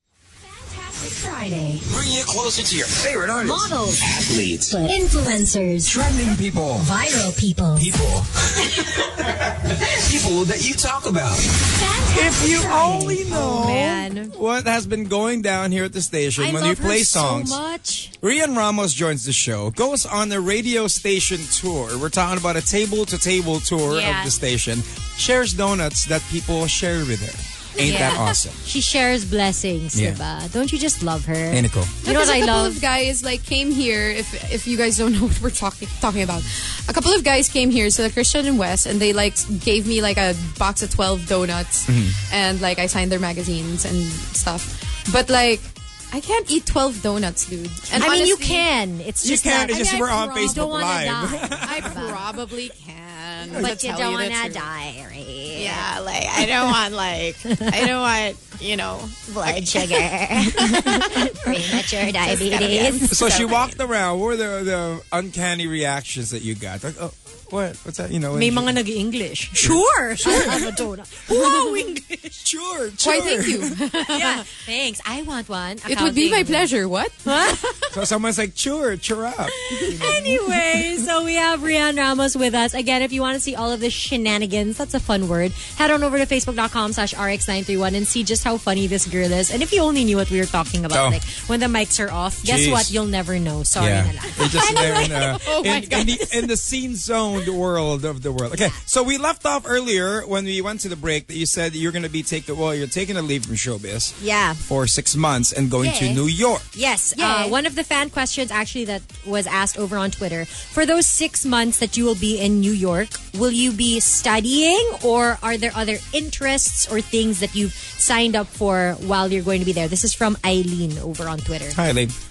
Fantastic Friday. Bring you closer to your favorite artists. Models, Athletes. influencers, Trending people. viral people. People. people that you talk about. Fantastic If you Friday. only know Oh, man. what has been going down here at the station I when love we play her songs. so much. Rian Ramos joins the show, goes on a radio station tour. We're talking about a table to table tour Yeah. of the station, shares donuts that people share with her. Ain't that Yeah. awesome? She shares blessings, Yeah. diba? Don't you just love her? Nicole. you know what Because I a couple love? of guys like came here. If if you guys don't know what we're talking talking about, a couple of guys came here. So the Christian and West, and they like gave me like a box of twelve donuts, and like I signed their magazines and stuff. But like, I can't eat twelve donuts, dude. And I mean, you honestly, can. It's You just can't. that- It's just mean, we're on I Facebook don't wanna Live. die. I probably can, but you tell don't the want to truth. die, right? Yeah, like I don't want like I don't want you know Blood sugar, premature diabetes. So she walked around. What were the, the uncanny reactions that you got? Like, oh, what? What's that? You know, when May you- mga nag-English. Sure. Sure. I have a donut. Wow, English. Sure, sure. Why? Thank you. Yeah. Thanks. I want one. It would be my Accounting. pleasure. What? So someone's like, sure, cheer up. Anyway, so we have Rian Ramos with us. Again, if you want to see all of the shenanigans, that's a fun word, head on over to facebook.com slash rx931 and see just how funny this girl is. And if you only knew what we were talking about, Oh. like when the mics are off, guess Jeez. what? You'll never know. Sorry Oh, na lang. We're just there in, uh, Oh my in, in the, in the scene zoned world of the world. Okay, so we left off earlier when we went to the break that you said that you're going to be taking, well, you're taking a leave from showbiz Yeah. for six months and going to Yeah. New York. Yes. Yay. Uh, one of the fan questions actually that was asked over on Twitter. For those six months that you will be in New York, will you be studying or are there other interests or things that you've signed up for while you're going to be there? This is from Eileen over on Twitter. Hi, Lee.